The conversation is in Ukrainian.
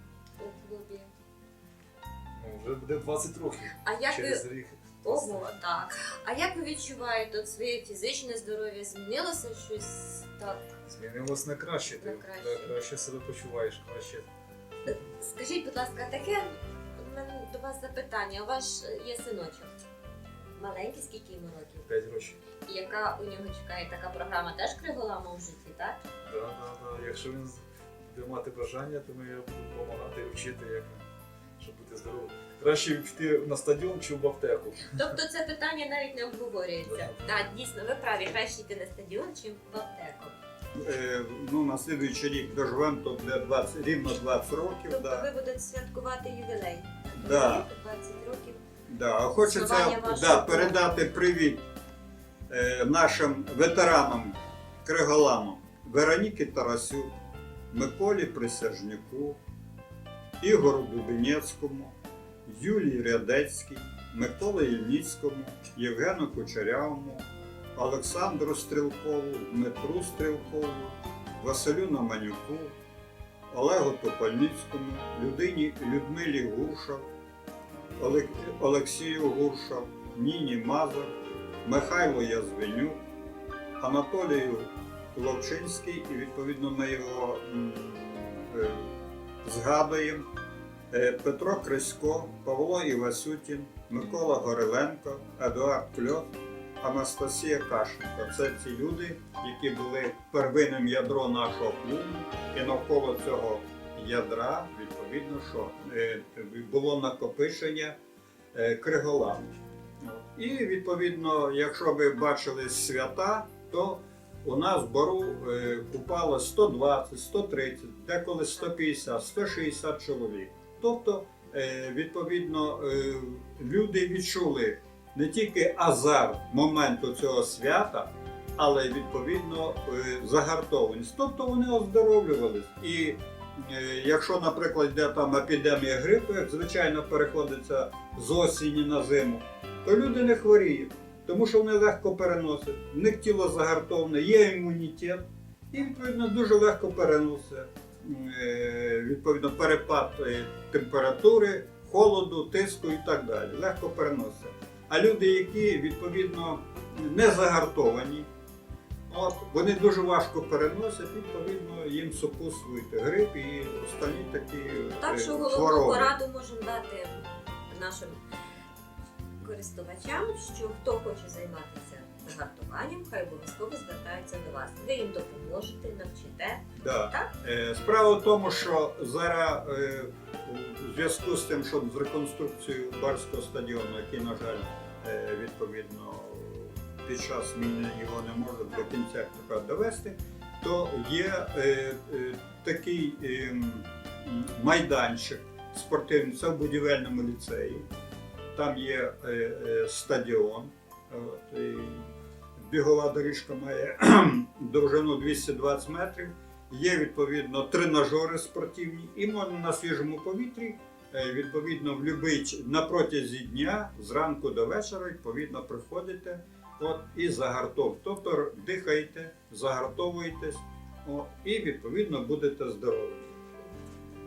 у клубі? Ну, вже буде 20 років. А як ви рік. Ого, так. А як ви відчуваєте от своє фізичне здоров'я? Змінилося щось так? Змінилось на краще. Ти На краще. кра- краще себе почуваєш, краще. Скажіть, будь ласка, таке у мене до вас запитання. У вас є синочок. Маленький, скільки йому років? 5 років. І яка у нього чекає така програма теж криголама в житті, так? Да, да, да. Якщо він буде мати бажання, то ми я буду допомагати вчити, як щоб бути здоровим. Краще йти на стадіон чи в аптеку. Тобто це питання навіть не обговорюється. Да. Так, дійсно, ви праві, краще йти на стадіон, чим в аптеку. Е, ну, на слідуючий рік доживемо, то буде 20, рівно 20 років. Тобто Да. ви будете святкувати ювілей. Да. 20 років. Да, хочеться Існування да, передати привіт е, нашим ветеранам Криголану Вероніки Тарасюк, Миколі Присяжняку, Ігору Дубинецькому, Юлії Рядецькій, Миколі Ільницькому, Євгену Кучерявому, Олександру Стрілкову, Дмитру Стрілкову, Василю Наманюку, Олегу Топольницькому, Людині Людмилі Гуршав, Олексію Гуршав, Ніні Мазур, Михайло Язвенюк, Анатолію Ловчинський, і відповідно ми його е, згадуємо. Е, Петро Крисько, Павло Івасютін, Микола Гореленко, Едуард Кльот, Анастасія Кашенко. Це ці люди, які були первинним ядро нашого клубу, і навколо цього ядра, відповідно, що е, було накопичення е, криголам. І відповідно, якщо ви бачили свята, то у нас в бору е, купало 120, 130, деколи 150, 160 чоловік. Тобто, е, відповідно, е, люди відчули не тільки азарт моменту цього свята, але відповідно загартованість. Тобто вони оздоровлювались. І якщо, наприклад, йде там епідемія грипу, як звичайно переходиться з осені на зиму, то люди не хворіють, тому що вони легко переносять. В них тіло загартоване, є імунітет, і відповідно дуже легко переносить е, відповідно перепад е, температури, холоду, тиску і так далі. Легко переносить. А люди, які відповідно не загартовані, от, вони дуже важко переносять, відповідно, їм супутствують грип і останні такі Так е, що головну хвороби. пораду можемо дати нашим користувачам, що хто хоче займатися загартуванням, хай обов'язково звертається до вас. Ви їм допоможете, навчите. Да. Так? Е, Справа в тому, що зараз е, у зв'язку з тим, що з реконструкцією барського стадіону, який, на жаль, е, відповідно під час війни його не можуть до кінця як довести, то є е, е, такий е, майданчик спортивний, це в будівельному ліцеї. Там є е, е, стадіон. От, і бігова доріжка має довжину 220 метрів. Є відповідно тренажери спортивні, і можна на свіжому повітрі, е, відповідно, в на протязі дня, зранку до вечора, відповідно, приходите от, і загартов. Тобто загартовуєтесь от, і відповідно будете здорові.